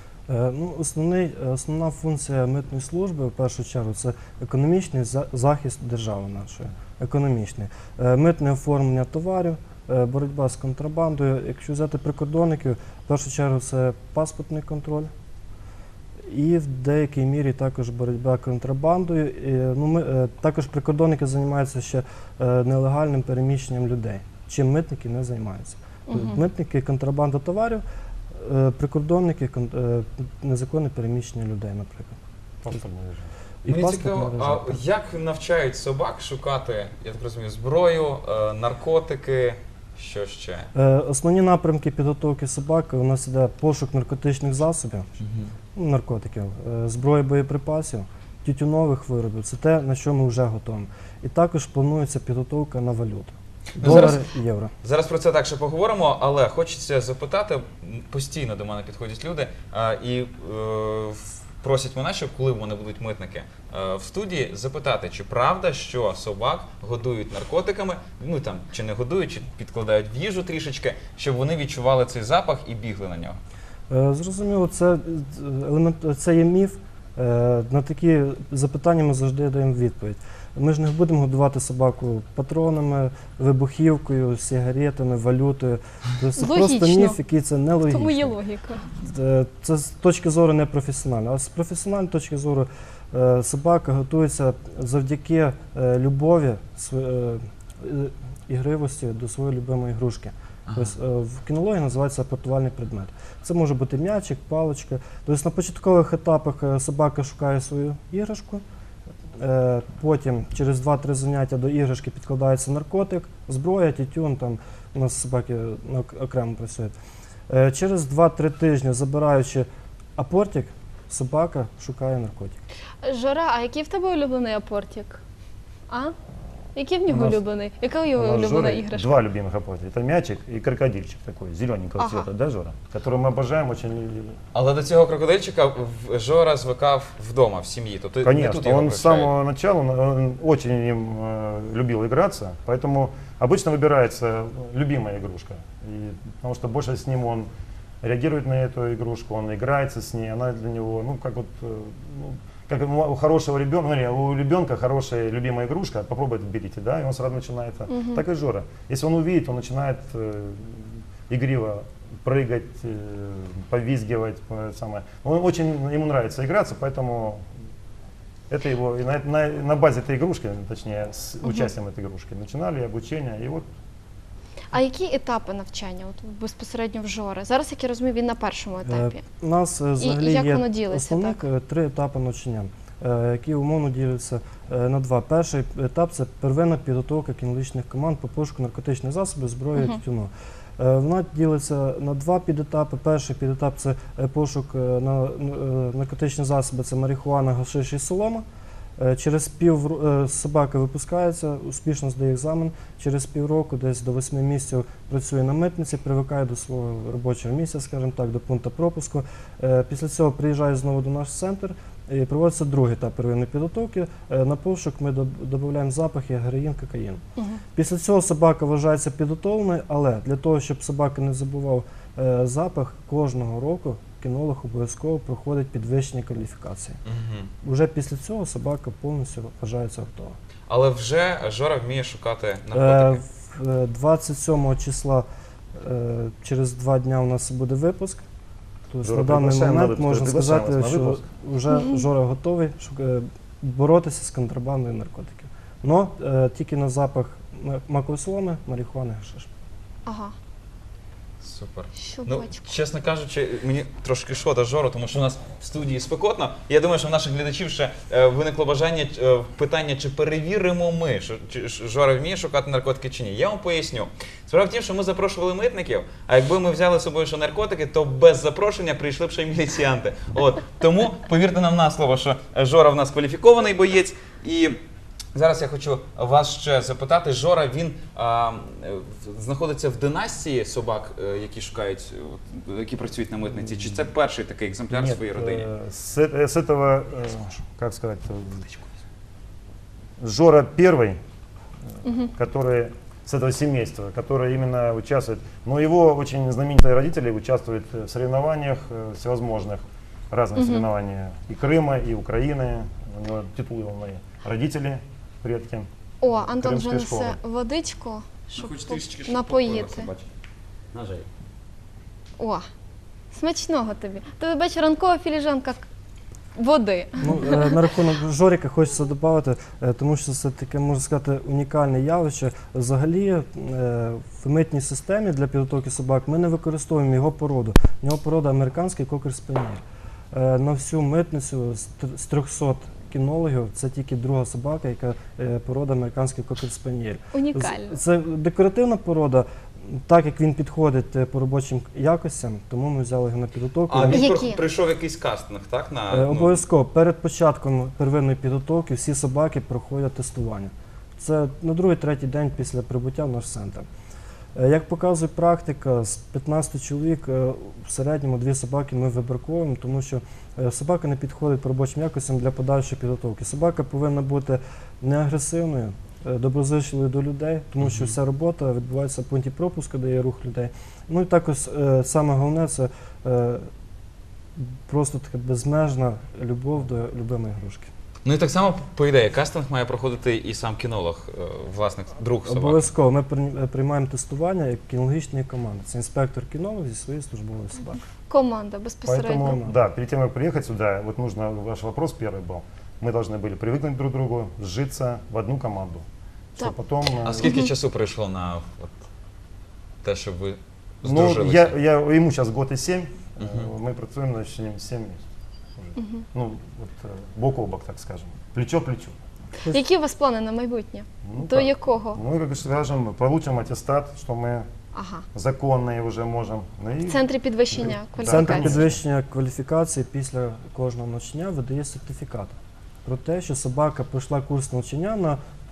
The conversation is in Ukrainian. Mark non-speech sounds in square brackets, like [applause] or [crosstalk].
Е, ну, основний, основна функція митної служби в першу чергу це економічний захист держави нашої. Економічний. Е, митне оформлення товарів, боротьба з контрабандою. Якщо взяти прикордонників, в першу чергу це паспортний контроль. І в деякій мірі також боротьба з контрабандою. І, ну, ми, е, також прикордонники займаються ще е, нелегальним переміщенням людей, чим митники не займаються. Мгм. Митники контрабанда товарів, е, прикордонники кон- е, незаконне переміщення людей, наприклад. Режим. І Мені цікаво, а як навчають собак шукати, я так розумію, зброю, е, наркотики, що ще? Е, Основні напрямки підготовки собак у нас іде пошук наркотичних засобів, ну, наркотиків, е, зброї боєприпасів, тютюнових виробів. Це те, на що ми вже готові. І також планується підготовка на валюту. Ну, зараз- Долари євро. Зараз про це так ще поговоримо, але хочеться запитати, постійно до мене підходять люди, а, і е, в- просять мене, щоб коли вони будуть митники е, в студії, запитати, чи правда, що собак годують наркотиками, ну там чи не годують, чи підкладають в їжу трішечки, щоб вони відчували цей запах і бігли на нього. Е, Зрозуміло, це, е, елемент, це є міф. Е, На такі запитання ми завжди даємо відповідь. Ми ж не будемо годувати собаку патронами, вибухівкою, сигаретами, валютою. Це просто міф, який це Тому є логіка. Е, Це з точки зору непрофесіональної. А з професіональної точки зору е, собака готується завдяки любові, ігривості до своєї любимої ігрушки. Тобто, е, в кінології називається апортувальний предмет. Це може бути м'ячик, паличка. Тобто на початкових етапах е, собака шукає свою іграшку. Е, Потім через 2-3 заняття до іграшки підкладається наркотик, зброя, тютюн, там у нас собаки окремо працюють. Е, Через 2-3 тижні, забираючи апортик, собака шукає наркотик. Жора, а який в тебе улюблений апортик? А? Який в нього нас- улюблений? Яка У його улюблена іграшка? два любимых аппарата. Это мячик и крокодильчик такой, зелененького Ага. цвета, да, Жора? Который мы обожаем очень. Але до цього крокодильчика Жора звикав вдома, в сім'ї. Тобто не тут Конечно, його он с самого начала он, он очень им э, любил играться, поэтому обычно выбирается любимая игрушка, и, потому что больше с ним он реагирует на эту игрушку, он играется с ней, она для него, ну как вот, э, ну, как у хорошего ребенка, ну, не, у ребенка хорошая любимая игрушка, попробуйте, берите, да, и он сразу начинает. Мгм. Так и Жора. Если он увидит, он начинает э, игриво прыгать, э, повизгивать, э, самое. Он очень ему нравится играться, поэтому это его и на, на, на базе этой игрушки, точнее, с Мгм. участием этой игрушки начинали обучение, и вот А які етапи навчання от безпосередньо в Жори? Зараз, як я розумію, він на першому етапі. Е, У нас е, взагалі як є воно ділиться, основних так? е, три етапи навчання, які умовно діляться на два. Перший етап це первинна підготовка кінологічних команд по пошуку наркотичних засобів, зброї Мгм. тютюну. Вона ділиться на два підетапи. Перший підетап це пошук на наркотичні засоби, це марихуана, гашиш і солома. Е, Через пів е, собака випускається, успішно здає екзамен. Через півроку, десь до восьми місяців працює на митниці, привикає до свого робочого місця, скажімо так, до пункту пропуску. Е, Після цього приїжджає знову до наш центр і проводиться другий етап первинної підготовки. На пошук ми додаємо запахи героїн, кокаїн. Після цього собака вважається підготовленою, але для того, щоб собака не забував запах, кожного року кінолог обов'язково проходить підвищення кваліфікації. Мгм. Уже після цього собака повністю вважається готова. Але вже Жора вміє шукати Е, наркотики. е, 27 числа е, через два дня у нас буде випуск. Тобто Жора, на даний приглашаємо, момент можна приглашаємо сказати, вас на що випуск. вже Жора готовий шук- е, боротися з контрабандою наркотиків. Но е, тільки на запах м- макової соломи, марихуани, гашиш. Ага. Супер. Ну, батько? чесно кажучи, мені трошки шкода Жору, тому що у нас в студії спекотно. Я думаю, що в наших глядачів ще е, виникло бажання е, питання, чи перевіримо ми, що чи Ж- Жора вміє шукати наркотики чи ні. Я вам поясню. Справа в тім, що ми запрошували митників, а якби ми взяли з собою ще наркотики, то без запрошення прийшли б ще й міліціянти. От тому повірте нам на слово, що Жора в нас кваліфікований боєць і. Зараз я хочу вас ще запитати. Жора він а, знаходиться в династії собак, е, які шукають, які працюють на митниці. Чи це перший такий екземпляр Нет, в своїй е, родині? С, е, с этого, как сказать, Жора перший, угу. который с этого семейства, которое именно участвует. Но его очень знаменитые родители участвуют в соревнованиях э, всевозможных, разных угу. соревнованиях и Крыма, и Украины. У него титулы родители предки. О, Антон вже Кримської несе водичку, щоб Хоч трішечки, щоб напоїти. попоїлася, бач. О, смачного тобі. Тобі бачиш, ранкова філіжанка к- води. Ну, е, [laughs] на рахунок Жоріка хочеться додати, е, тому що це таке, можна сказати, унікальне явище. Взагалі, е, в митній системі для підготовки собак ми не використовуємо його породу. У нього порода американський кокер спаніель. Е, На всю митницю з тр- з 300 кінологів це тільки друга собака, яка е, порода американський кокер спаніель. Унікально. Це декоративна порода. Так як він підходить е, по робочим якостям, тому ми взяли його на підготовку. А він Які? прийшов якийсь кастинг, так? На, Е, ну, Обов'язково перед початком первинної підготовки всі собаки проходять тестування. Це на другий, третій день після прибуття в наш центр. Е, Як показує практика, з 15 чоловік е, в середньому дві собаки ми вибраковуємо, тому що е, собака не підходить по робочим якостям для подальшої підготовки. Собака повинна бути не агресивною, доброзичливою до людей, тому що вся робота відбувається в пункті пропуску, де є рух людей. Ну і також саме головне це просто така безмежна любов до любимої ігрушки. Ну і так само, по ідеї, кастинг має проходити і сам кінолог, е, власник, друг собаки. Обов'язково ми е, приймаємо тестування як кінологічної команди. Це інспектор-кінолог зі своєї службовою собаки. Команда безпосередньо. Поэтому, ну, да, перед тем, як приехать сюди, вот нужно, ваш вопрос первый был. Мы должны были привыкнуть друг к другу, сжиться в одну команду. Да. Потом... Э, а скільки часу пройшло на от, те, щоб ви ну, я, я, ему сейчас год и семь, э, мы працуем значит, с ним семь месяцев. Угу. Ну, от, е, бок о бок, так скажемо. Плечо плечу. Тобто Які у вас плани на майбутнє? Ну, До так. якого? Ми, як скажемо, получимо атестат, що ми Ага. законний вже можемо. Ну, і... В центрі підвищення кваліфікації. Центр підвищення кваліфікації після кожного навчання видає сертифікат про те, що собака пройшла курс навчання на